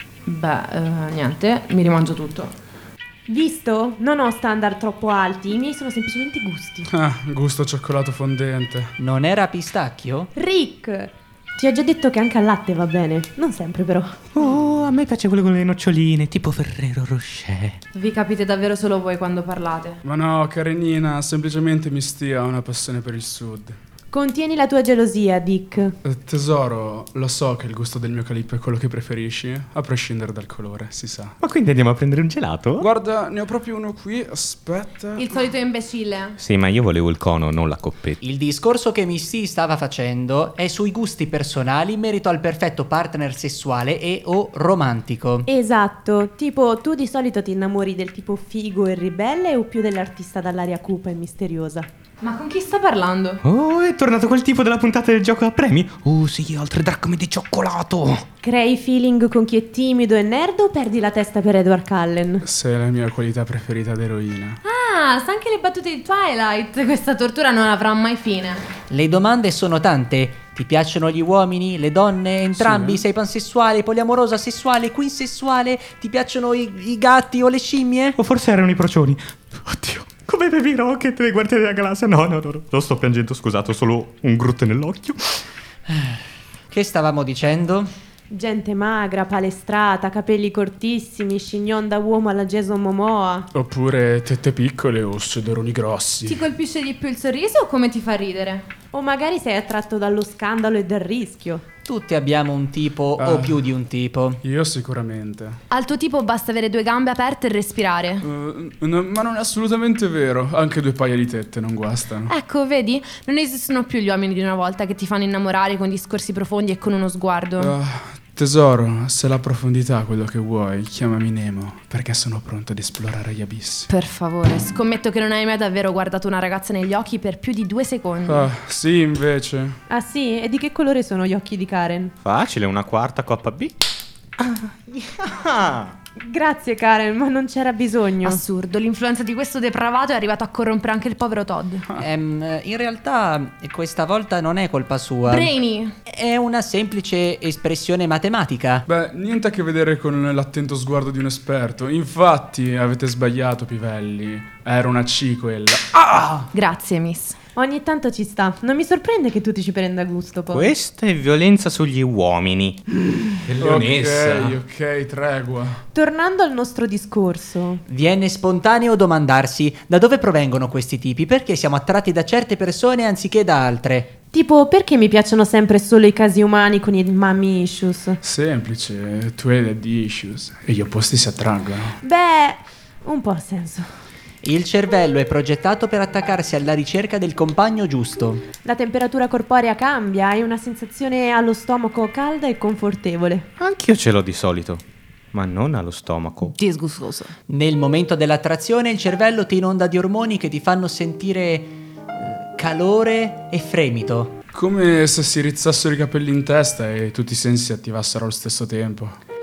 Beh, eh, niente, mi rimangio tutto. Visto? Non ho standard troppo alti, i miei sono semplicemente gusti. Ah, gusto cioccolato fondente. Non era pistacchio? Rick, ti ho già detto che anche al latte va bene. Non sempre, però. Oh, a me piace quello con le noccioline, tipo Ferrero Rocher. Vi capite davvero solo voi quando parlate. Ma no, carinina, semplicemente mi stia una passione per il sud. Contieni la tua gelosia, Dick. Eh, Tesoro, lo so che il gusto del mio calippo è quello che preferisci, a prescindere dal colore, si sa. Ma quindi andiamo a prendere un gelato? Guarda, ne ho proprio uno qui, aspetta. Il solito imbecille. Sì, ma io volevo il cono, non la coppetta. Il discorso che Missy stava facendo è sui gusti personali in merito al perfetto partner sessuale e o romantico. Esatto, tipo tu di solito ti innamori del tipo figo e ribelle o più dell'artista dall'aria cupa e misteriosa? Ma con chi sta parlando? Oh, è tornato quel tipo della puntata del gioco a premi? Oh sì, altre dracme di cioccolato! Crei feeling con chi è timido e nerd o perdi la testa per Edward Cullen? Sei la mia qualità preferita d'eroina. Ah, sa anche le battute di Twilight. Questa tortura non avrà mai fine. Le domande sono tante. Ti piacciono gli uomini, le donne, entrambi? Sì. Sei pansessuale, poliamorosa, sessuale, quinsessuale? Ti piacciono i, i gatti o le scimmie? O forse erano i procioni. Oddio, come Baby Rocket dei Guardiani della Galassia? No, no, no, no. Lo sto piangendo, scusate, ho solo un grutto nell'occhio. Che stavamo dicendo? Gente magra, palestrata, capelli cortissimi, scignon da uomo alla Jason Momoa. Oppure tette piccole o sederoni grossi. Ti colpisce di più il sorriso o come ti fa ridere? O magari sei attratto dallo scandalo e dal rischio. Tutti abbiamo un tipo Ah. o più di un tipo. Io sicuramente. Al tuo tipo basta avere due gambe aperte e respirare. Eh, no, ma non è assolutamente vero, anche due paia di tette non guastano. Ecco, vedi? Non esistono più gli uomini di una volta che ti fanno innamorare con discorsi profondi e con uno sguardo. Ah, tesoro, se la profondità è quello che vuoi, chiamami Nemo, perché sono pronto ad esplorare gli abissi. Per favore, scommetto che non hai mai davvero guardato una ragazza negli occhi per più di due secondi. Ah, sì, invece. Ah sì? E di che colore sono gli occhi di Karen? Facile, una quarta coppa B. Grazie Karen, ma non c'era bisogno. Assurdo, l'influenza di questo depravato è arrivata a corrompere anche il povero Todd. Ehm, in realtà questa volta non è colpa sua. Brainy! È una semplice espressione matematica. Beh, niente a che vedere con l'attento sguardo di un esperto. Infatti, avete sbagliato, pivelli. Era una C quella. Grazie, miss. Ogni tanto ci sta. Non mi sorprende che tu ti ci prenda gusto poi. Questa è violenza sugli uomini. E Ok, ok, tregua. Tornando al nostro discorso. Viene spontaneo domandarsi da dove provengono questi tipi, perché siamo attratti da certe persone anziché da altre. Tipo, perché mi piacciono sempre solo i casi umani con i mommy issues? Semplice, tu hai the issues e gli opposti si attraggono. Beh, un po' ha senso. Il cervello è progettato per attaccarsi alla ricerca del compagno giusto. La temperatura corporea cambia, hai una sensazione allo stomaco calda e confortevole. Anch'io ce l'ho di solito, ma non allo stomaco. Disgustoso. Nel momento dell'attrazione il cervello ti inonda di ormoni che ti fanno sentire eh, calore e fremito. Come se si rizzassero i capelli in testa e tutti i sensi si attivassero allo stesso tempo.